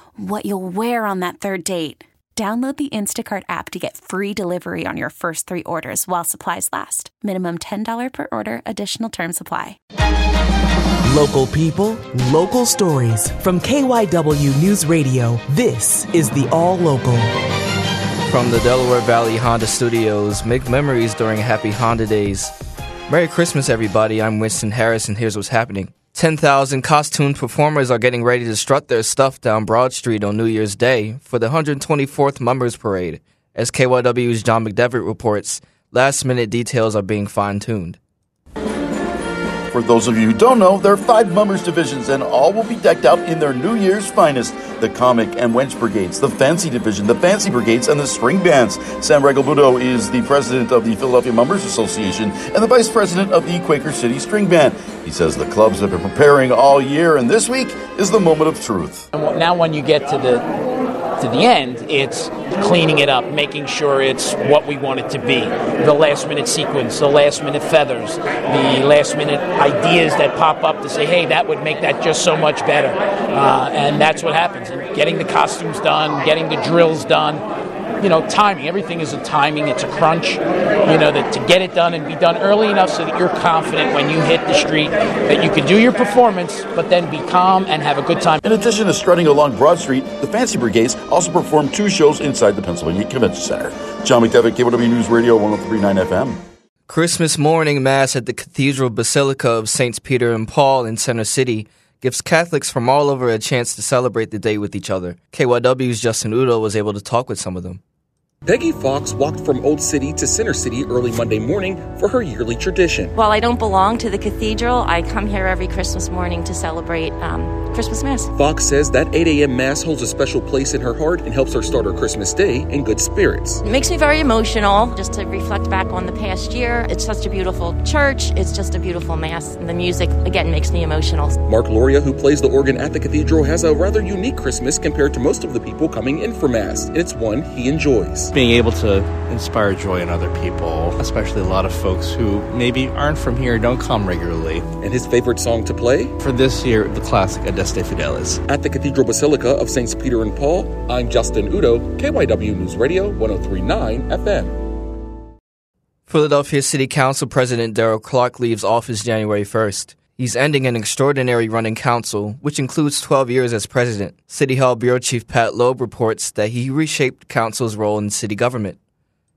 what you'll wear on that third date. Download the Instacart app to get free delivery on your first three orders while supplies last. Minimum $10 per order, additional term supply. Local people, local stories. From KYW News Radio, this is the All Local. From the Delaware Valley Honda Studios, make memories during Happy Honda Days. Merry Christmas, everybody. I'm Winston Harris, and here's what's happening. 10,000 costumed performers are getting ready to strut their stuff down Broad Street on New Year's Day for the 124th Mummers Parade. As KYW's John McDevitt reports, last minute details are being fine tuned. For those of you who don't know, there are five Mummers divisions, and all will be decked out in their New Year's finest the Comic and Wench Brigades, the Fancy Division, the Fancy Brigades, and the String Bands. Sam Regalbuto is the president of the Philadelphia Mummers Association and the vice president of the Quaker City String Band. He says the clubs have been preparing all year, and this week is the moment of truth. Now, when you get to the to the end, it's cleaning it up, making sure it's what we want it to be. The last minute sequence, the last minute feathers, the last minute ideas that pop up to say, hey, that would make that just so much better. Uh, and that's what happens. And getting the costumes done, getting the drills done, you know, timing. Everything is a timing. It's a crunch. You know that to get it done and be done early enough so that you're confident when you hit the street that you can do your performance, but then be calm and have a good time. In addition to strutting along Broad Street, the Fancy Brigades also performed two shows inside the Pennsylvania Convention Center. John McDevitt, KYW News Radio, 103.9 FM. Christmas morning mass at the Cathedral Basilica of Saints Peter and Paul in Center City gives Catholics from all over a chance to celebrate the day with each other. KYW's Justin Udo was able to talk with some of them. Peggy Fox walked from Old City to Center City early Monday morning for her yearly tradition. While I don't belong to the cathedral, I come here every Christmas morning to celebrate um, Christmas Mass. Fox says that 8 a.m. Mass holds a special place in her heart and helps her start her Christmas day in good spirits. It makes me very emotional just to reflect back on the past year. It's such a beautiful church, it's just a beautiful Mass, and the music, again, makes me emotional. Mark Loria, who plays the organ at the cathedral, has a rather unique Christmas compared to most of the people coming in for Mass, and it's one he enjoys being able to inspire joy in other people, especially a lot of folks who maybe aren't from here, don't come regularly. And his favorite song to play? For this year, the classic Adeste Fideles. At the Cathedral Basilica of Saints Peter and Paul, I'm Justin Udo, KYW News Radio 1039 FM. Philadelphia City Council President Darrell Clarke leaves office January 1st. He's ending an extraordinary running council, which includes 12 years as president. City Hall Bureau Chief Pat Loeb reports that he reshaped council's role in city government.